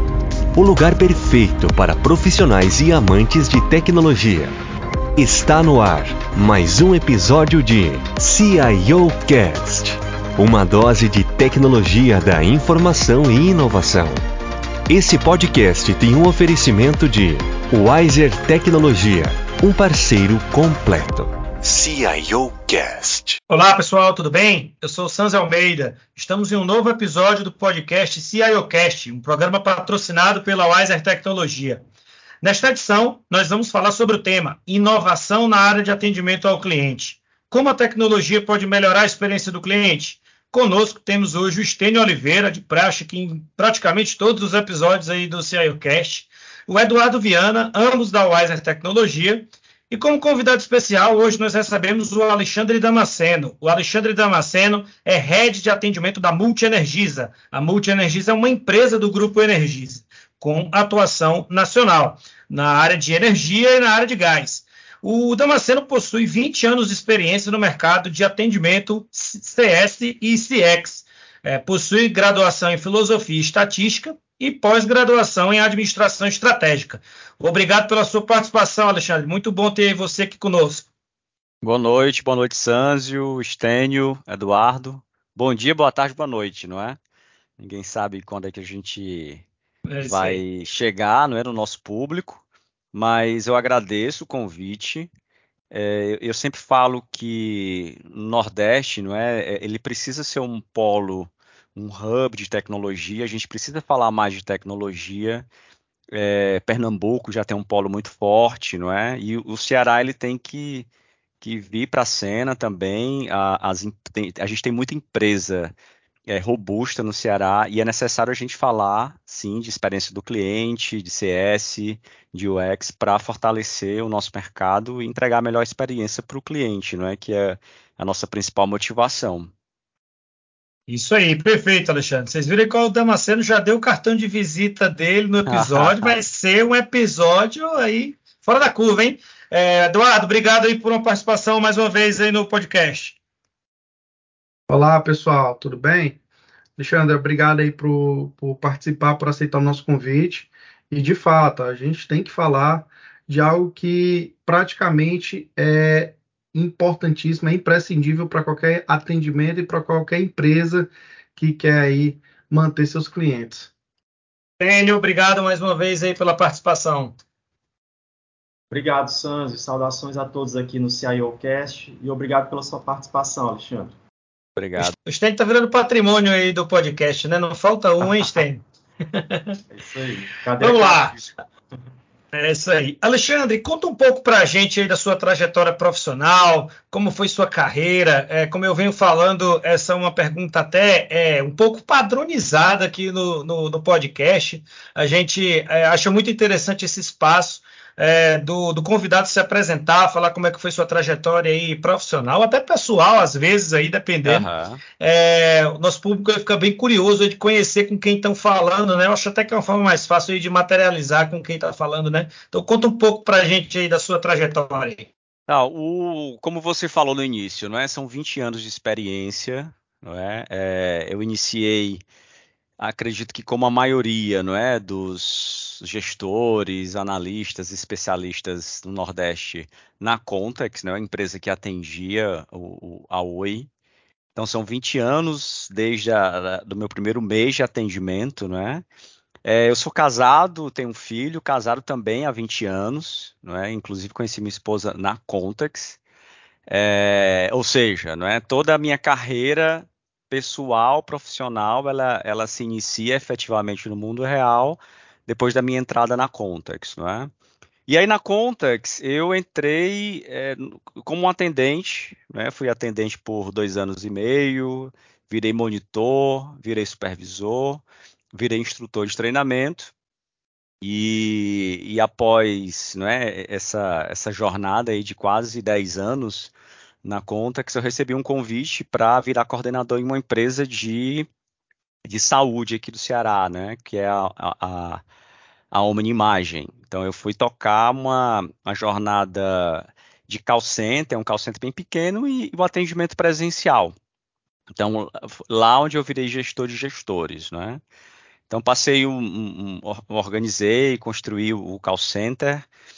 O lugar perfeito para profissionais e amantes de tecnologia. Está no ar mais um episódio de CIO Cast, uma dose de tecnologia da informação e inovação. Esse podcast tem um oferecimento de Wiser Tecnologia, um parceiro completo. CIO Cast. Olá pessoal, tudo bem? Eu sou Sanz Almeida. Estamos em um novo episódio do podcast CIO Cast, um programa patrocinado pela Wiser Tecnologia. Nesta edição, nós vamos falar sobre o tema inovação na área de atendimento ao cliente. Como a tecnologia pode melhorar a experiência do cliente? Conosco temos hoje o Estênio Oliveira, de praxe, que em praticamente todos os episódios aí do CIOcast, o Eduardo Viana, ambos da Wiser Tecnologia, e como convidado especial, hoje nós recebemos o Alexandre Damasceno. O Alexandre Damasceno é head de atendimento da Multienergiza. A Multienergiza é uma empresa do grupo Energisa, com atuação nacional na área de energia e na área de gás. O Damasceno possui 20 anos de experiência no mercado de atendimento CS e CX. É, possui graduação em filosofia e estatística e pós-graduação em administração estratégica. Obrigado pela sua participação, Alexandre. Muito bom ter você aqui conosco. Boa noite, boa noite, Sanzio, Estênio, Eduardo. Bom dia, boa tarde, boa noite, não é? Ninguém sabe quando é que a gente é vai chegar, não é, no nosso público mas eu agradeço o convite. É, eu sempre falo que o Nordeste, não é, é, ele precisa ser um polo, um hub de tecnologia. A gente precisa falar mais de tecnologia. É, Pernambuco já tem um polo muito forte, não é? E o Ceará ele tem que, que vir para a cena também. A, as, tem, a gente tem muita empresa é, robusta no Ceará e é necessário a gente falar, sim, de experiência do cliente, de CS, de UX, para fortalecer o nosso mercado e entregar a melhor experiência para o cliente, não é? Que é a nossa principal motivação. Isso aí, perfeito, Alexandre. Vocês viram que o Damasceno já deu o cartão de visita dele no episódio. vai ser um episódio aí fora da curva, hein? É, Eduardo, obrigado aí por uma participação mais uma vez aí no podcast. Olá, pessoal, tudo bem? Alexandre, obrigado aí por, por participar, por aceitar o nosso convite. E, de fato, a gente tem que falar de algo que praticamente é importantíssimo, é imprescindível para qualquer atendimento e para qualquer empresa que quer aí manter seus clientes. Tênio, obrigado mais uma vez aí pela participação. Obrigado, Sanzio. Saudações a todos aqui no CIOcast e obrigado pela sua participação, Alexandre. Obrigado. O Sten tá virando patrimônio aí do podcast, né? Não falta um, hein, Sten? é isso aí. Cadê Vamos lá. É isso aí. Alexandre, conta um pouco para a gente aí da sua trajetória profissional, como foi sua carreira. É, como eu venho falando, essa é uma pergunta até é, um pouco padronizada aqui no, no, no podcast. A gente é, acha muito interessante esse espaço é, do, do, convidado se apresentar, falar como é que foi sua trajetória aí profissional, até pessoal, às vezes, aí, dependendo. Uhum. É, o nosso público fica bem curioso de conhecer com quem estão falando, né? Eu acho até que é uma forma mais fácil de materializar com quem está falando, né? Então conta um pouco para a gente aí da sua trajetória. Ah, o, como você falou no início, não é? São 20 anos de experiência, não é? é eu iniciei acredito que como a maioria, não é, dos gestores, analistas, especialistas do Nordeste na Contex, né, a empresa que atendia o, o, a Oi. Então são 20 anos desde a, do meu primeiro mês de atendimento, não é? é? eu sou casado, tenho um filho, casado também há 20 anos, não é? Inclusive conheci minha esposa na Contex. É, ou seja, não é? toda a minha carreira pessoal, profissional, ela, ela se inicia efetivamente no mundo real depois da minha entrada na Contex, não é? E aí na Contex eu entrei é, como um atendente, né? fui atendente por dois anos e meio, virei monitor, virei supervisor, virei instrutor de treinamento e, e após né, essa, essa jornada aí de quase 10 anos, na conta que eu recebi um convite para virar coordenador em uma empresa de, de saúde aqui do Ceará, né? Que é a, a, a Omni Imagem. Então eu fui tocar uma, uma jornada de call center, um call center bem pequeno, e, e o atendimento presencial. Então, lá onde eu virei gestor de gestores, né? Então, passei, um, um, organizei, construí o call center,